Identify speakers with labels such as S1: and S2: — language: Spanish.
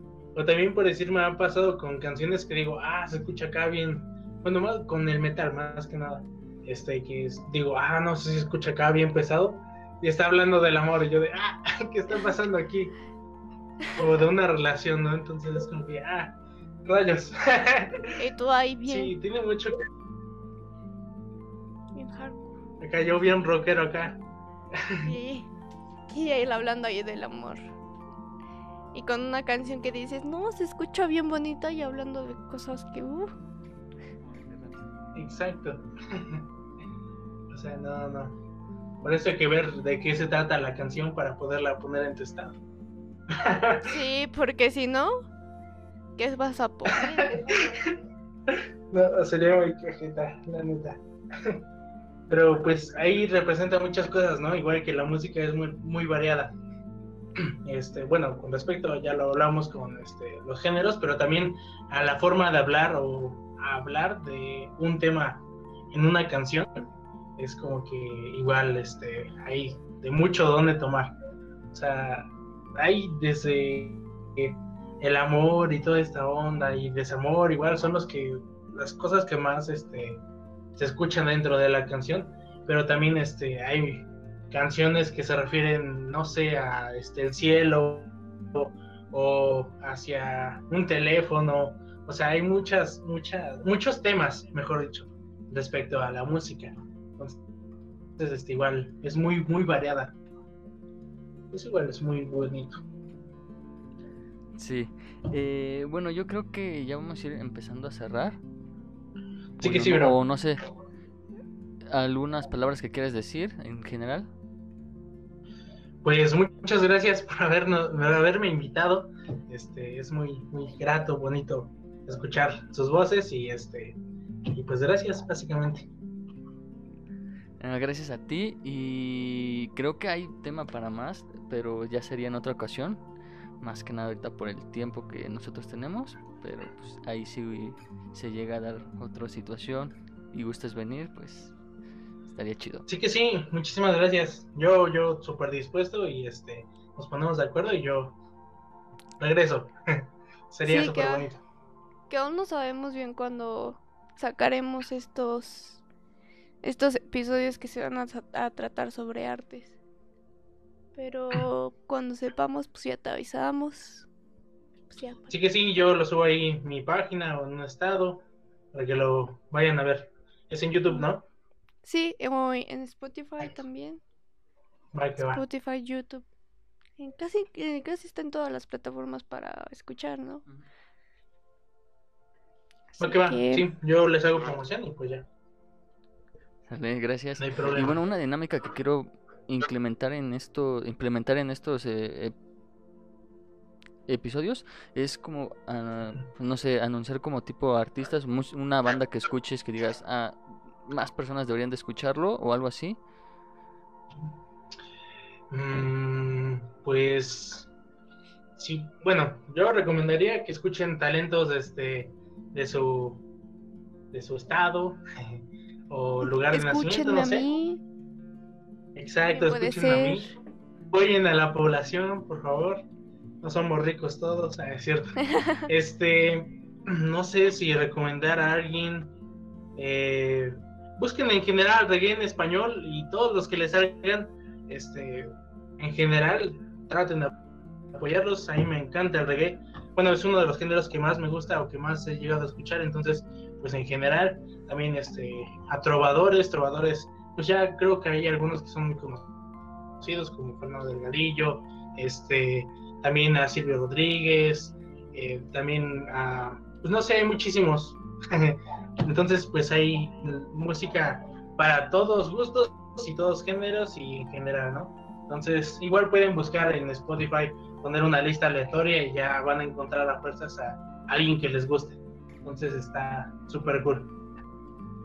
S1: O también por decir, me han pasado con canciones que digo, ah, se escucha acá bien. Bueno, más con el metal, más que nada. Este, que es- digo, ah, no sé si se escucha acá bien pesado. Y está hablando del amor. Y yo de, ah, ¿qué está pasando aquí? O de una relación, ¿no? Entonces es como que, ah, rayos.
S2: Y tú ahí bien,
S1: Sí, tiene mucho.
S2: bien hardcore.
S1: Acá yo bien rockero acá.
S2: Sí. Y él hablando ahí del amor. Y con una canción que dices, no, se escucha bien bonita y hablando de cosas que, uh,
S1: Exacto. o sea, no, no. Por eso hay que ver de qué se trata la canción para poderla poner en tu estado.
S2: sí, porque si no, ¿qué vas a poner?
S1: No, sería muy cajeta, la neta. Pero pues ahí representa muchas cosas, ¿no? Igual que la música es muy, muy variada. Este, bueno, con respecto, ya lo hablamos con este, los géneros, pero también a la forma de hablar o hablar de un tema en una canción, es como que igual este, hay de mucho donde tomar. O sea, hay desde el amor y toda esta onda y desamor, igual son los que las cosas que más este, se escuchan dentro de la canción, pero también este, hay canciones que se refieren, no sé, a este, el cielo o, o hacia un teléfono, o sea, hay muchas, muchas, muchos temas, mejor dicho, respecto a la música. Entonces, este, igual, es muy, muy variada. Es igual, es muy bonito.
S3: Sí. Eh, bueno, yo creo que ya vamos a ir empezando a cerrar.
S1: Sí que sí, bro.
S3: O no sé, algunas palabras que quieres decir en general.
S1: Pues muchas gracias por, habernos, por haberme invitado. Este, es muy, muy grato, bonito escuchar sus voces y este y pues gracias básicamente.
S3: Eh, gracias a ti y creo que hay tema para más, pero ya sería en otra ocasión. Más que nada ahorita por el tiempo que nosotros tenemos, pero pues ahí si se llega a dar otra situación y gustes venir, pues estaría chido.
S1: Así que sí, muchísimas gracias. Yo, yo súper dispuesto y este nos ponemos de acuerdo y yo regreso. Sería
S2: Sí,
S1: súper bonito.
S2: que aún no sabemos bien cuándo sacaremos estos estos episodios que se van a, tratar sobre artes. Pero cuando sepamos, pues ya te avisamos. Pues ya, pues.
S1: Así que sí, yo lo subo ahí en mi página o en un estado para que lo vayan a ver. Es en YouTube, ¿no?
S2: Sí, o en Spotify también.
S1: Va que va.
S2: Spotify, YouTube. En casi, eh, casi está en todas las plataformas para escuchar, ¿no?
S1: Va
S2: Así
S1: que va.
S2: que-
S1: Sí, yo les hago promoción y pues ya.
S3: Gracias.
S1: No hay
S3: Y
S1: problema.
S3: bueno, una dinámica que quiero implementar en esto, implementar en estos eh, ep- episodios es como, ah, no sé, anunciar como tipo artistas, una banda que escuches que digas, ah, más personas deberían de escucharlo o algo así.
S1: Mm, pues sí, bueno, yo recomendaría que escuchen talentos este, de su de su estado o lugar de nacimiento, no
S2: a
S1: sé.
S2: mí.
S1: Exacto, escuchen a mí. Apoyen a la población, por favor. No somos ricos todos, ah, es cierto. Este, no sé si recomendar a alguien. eh, busquen en general reggae en español y todos los que les salgan, este, en general, traten de apoyarlos. A mí me encanta el reggae. Bueno, es uno de los géneros que más me gusta o que más he llegado a escuchar. Entonces, pues en general, también este, a trovadores, trovadores, pues ya creo que hay algunos que son muy conocidos, como Fernando Delgadillo, este, también a Silvio Rodríguez, eh, también a, pues no sé, hay muchísimos. Entonces, pues hay música para todos gustos y todos géneros y en general, ¿no? Entonces, igual pueden buscar en Spotify, poner una lista aleatoria y ya van a encontrar a fuerzas a alguien que les guste. Entonces está súper cool.